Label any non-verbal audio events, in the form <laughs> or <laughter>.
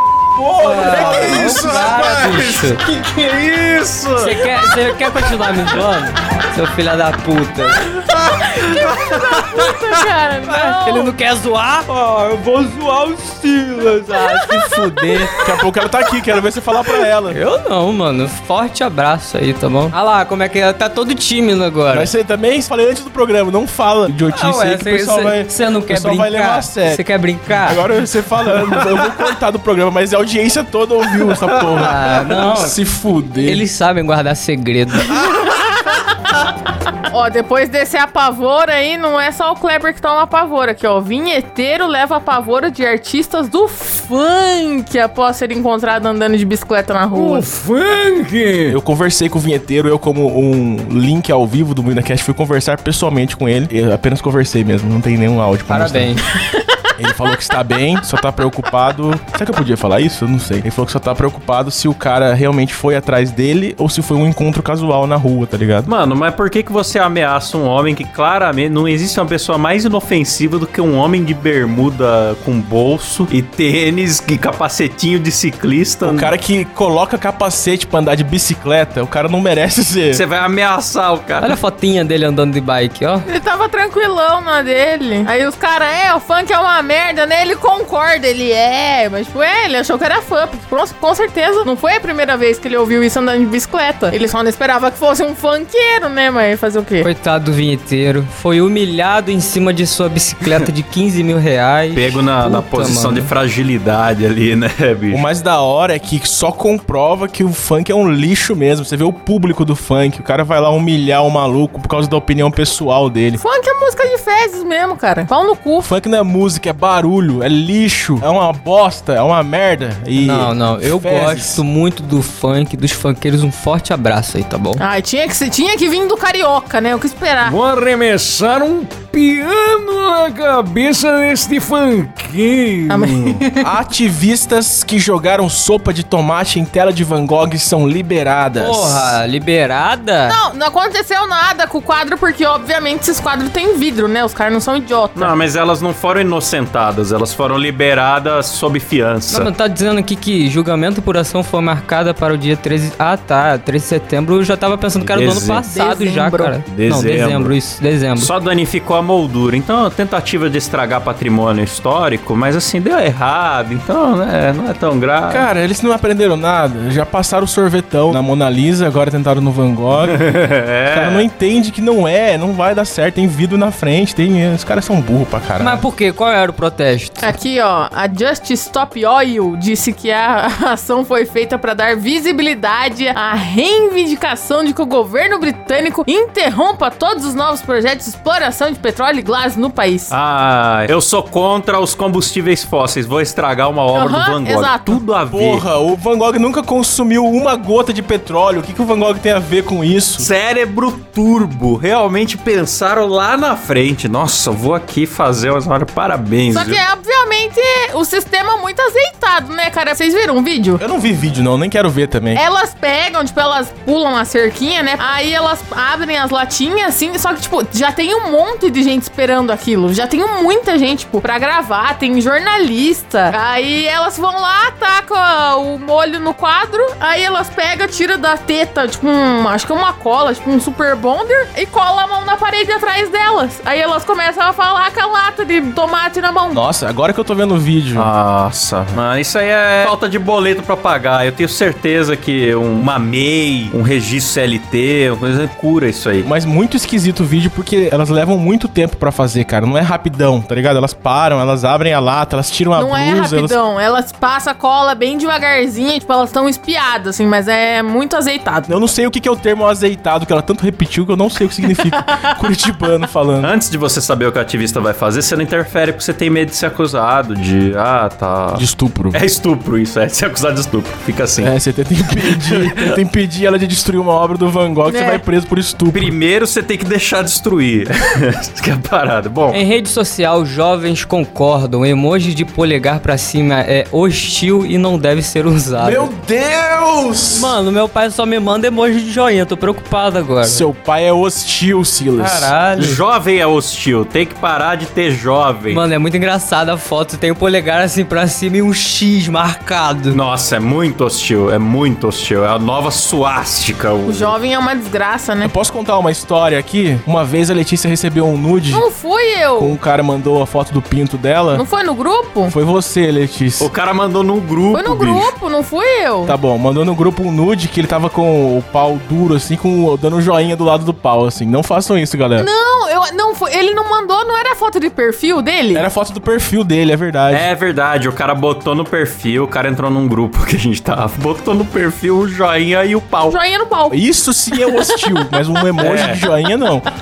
Porra, cara. Ô, para, bicho. É Que que é isso? Você quer, você quer continuar me zoando? Seu filho da puta. <laughs> É, Cara, não. Ele não quer zoar? Ó, eu vou zoar o Silas. Ah, se fuder. Daqui a pouco ela tá aqui, quero ver você falar pra ela. Eu não, mano. Forte abraço aí, tá bom? Ah lá, como é que é? Tá todo tímido agora. Mas você também falei antes do programa, não fala idiotice Ah, ué, aí que o pessoal vai. Você não o quer pessoal vai levar brincar? a sério. Você quer brincar? Agora você falando, eu vou contar do programa, mas é o audiência toda ouviu essa porra. Ah, não. Se fuder. Eles sabem <laughs> guardar segredo. Ó, depois desse apavoro aí, não é só o Kleber que toma apavoro aqui, ó. Vinheteiro leva apavoro de artistas do funk após ser encontrado andando de bicicleta na rua. O funk! Eu conversei com o vinheteiro, eu como um link ao vivo do MuidaCast, fui conversar pessoalmente com ele. Eu apenas conversei mesmo, não tem nenhum áudio pra mostrar. Parabéns. Ele falou que está bem, só tá preocupado. Será que eu podia falar isso? Eu não sei. Ele falou que só tá preocupado se o cara realmente foi atrás dele ou se foi um encontro casual na rua, tá ligado? Mano, mas por que, que você ameaça um homem que claramente não existe uma pessoa mais inofensiva do que um homem de bermuda com bolso e tênis e capacetinho de ciclista? O cara que coloca capacete pra andar de bicicleta, o cara não merece ser. Você vai ameaçar o cara. Olha a fotinha dele andando de bike, ó. Ele tava tranquilão na dele. Aí os caras, é, o funk é uma merda, né? Ele concorda, ele é. Mas, tipo, é, ele achou que era fã. Porque, com- com certeza, não foi a primeira vez que ele ouviu isso andando de bicicleta. Ele só não esperava que fosse um funkeiro, né? Mas fazer o quê? Coitado do vinheteiro. Foi humilhado em cima de sua bicicleta de 15 mil reais. Pego na, na Puta, posição mano. de fragilidade ali, né, <laughs> bicho? O mais da hora é que só comprova que o funk é um lixo mesmo. Você vê o público do funk, o cara vai lá humilhar o maluco por causa da opinião pessoal dele. Funk é música de fezes mesmo, cara. Pau no cu. O funk não é música, é barulho, é lixo, é uma bosta, é uma merda. E Não, não. Eu fezes. gosto muito do funk, dos funkeiros. Um forte abraço aí, tá bom? Ai, Ah, tinha que, se- tinha que vir do carioca, né? O que esperar? Vou arremessar um piano na cabeça deste funkeiro. Ah, mas- Ativistas que jogaram sopa de tomate em tela de Van Gogh são liberadas. Porra, <laughs> liberada? Não, não aconteceu nada com o quadro, porque obviamente esses quadros têm vidro, né? Os caras não são idiotas. Não, mas elas não foram inocentadas, elas foram liberadas sob Não, fiança. mas tá dizendo aqui que julgamento por ação foi marcada para o dia 13. Ah, tá. 13 de setembro. Eu já tava pensando que era do ano Dezembro. passado já, Dezembro. cara. Não, Dezembro. dezembro, isso. Dezembro. Só danificou a moldura. Então, a tentativa de estragar patrimônio histórico, mas assim, deu errado. Então, né, não é tão grave. <laughs> Cara, eles não aprenderam nada. Já passaram o sorvetão na Mona Lisa, agora tentaram no Van Gogh. O É. cara não entende que não é, não vai dar certo. Tem vidro na frente, tem. Os caras são burros pra caralho. Mas por quê? Qual era o protesto? Aqui, ó, a Just Stop Oil disse que a <laughs> ação foi feita para dar visibilidade à reivindicação de que o governo britânico interrompa todos os novos projetos de exploração de petróleo e gás no país. Ah, eu sou contra os combustíveis fósseis. Vou estragar uma obra Aham, do Van Gogh. exato. Tudo a ver. Porra, o Van Gogh nunca consumiu uma gota de petróleo. O que, que o Van Gogh tem a ver com isso? Cérebro turbo. Realmente pensaram lá na frente. Nossa, vou aqui fazer umas horas. Parabéns. Só viu? que, obviamente, o sistema é muito azeitado, né, cara? Vocês viram o vídeo? Eu não vi vídeo, não, nem quero ver também. Elas pegam, tipo, elas pulam a cerquinha, né? Aí elas abrem as latinhas, assim, só que, tipo, já tem um monte de gente esperando aquilo. Já tem muita gente, tipo, pra gravar, tem jornalista. Aí elas vão lá, tacam o molho no quadro, aí elas pegam, tiram da teta, tipo, um, acho que é uma cola, tipo, um super bonder, e cola a mão na parede atrás delas. Aí elas começam a falar com a lata de tomate na mão. Nossa, agora que eu tô vendo o vídeo. Nossa, mano, isso aí é falta de boleto pra pagar. Eu tenho certeza que um- uma MEI, um registro CLT, uma coisa cura isso aí. Mas muito esquisito o vídeo porque elas levam muito tempo pra fazer, cara. Não é rapidão, tá ligado? Elas param, elas abrem a lata, elas tiram a Não é blusa. elas- rapidão, elas passam a cola bem devagarzinho, tipo, elas estão espiadas, assim, mas é muito azeitado. Eu não sei o que que é o termo azeitado que ela tanto repetiu que eu não sei o que significa. <laughs> Curitibano falando. Antes de você saber o que o ativista vai fazer, você não interfere porque você tem medo de ser acusado de. Ah, tá. De estupro. É estupro isso, é ser acusado de estupro. Fica assim. É, você tenta impedir, tenta impedir ela de destruir uma obra do Van Gogh, você É. vai preso por estupro. Primeiro você tem que deixar destruir. Isso que é a parada. Bom, Em rede social, jovens concordam. Emoji de polegar pra cima é hostil e não deve ser usado. Meu Deus! Mano, meu pai só me manda emoji de joinha. Tô preocupado agora. Seu pai é hostil, Silas. Caralho. jovem é hostil, tem que parar de ter jovem. Mano, é muito engraçada a foto. Tem o polegar assim pra cima e um X marcado. Nossa, é muito hostil, é muito hostil. É a nova suástica. O jovem é uma desgraça, Eu né? posso contar uma história aqui? Uma vez a Letícia recebeu um nude, Não fui um eu. cara mandou a foto do pinto dela. Não foi no grupo? Foi você, Letícia. O cara mandou no grupo. Foi no bicho. grupo, não fui eu. Tá bom, mandou no grupo um nude que ele tava com o pau duro, assim, com dando um joinha do lado do pau, assim. Não façam isso, galera. Não, eu eu- não, foi- ele não mandou, não era a foto de perfil dele? Era a foto do perfil dele, é verdade. É verdade, o cara botou no perfil, o cara entrou num grupo <laughs> que a gente tava, botou no perfil o joinha e o pau. Joinha no pau. Isso sim é hostil, mas um emoji É. de joinha não.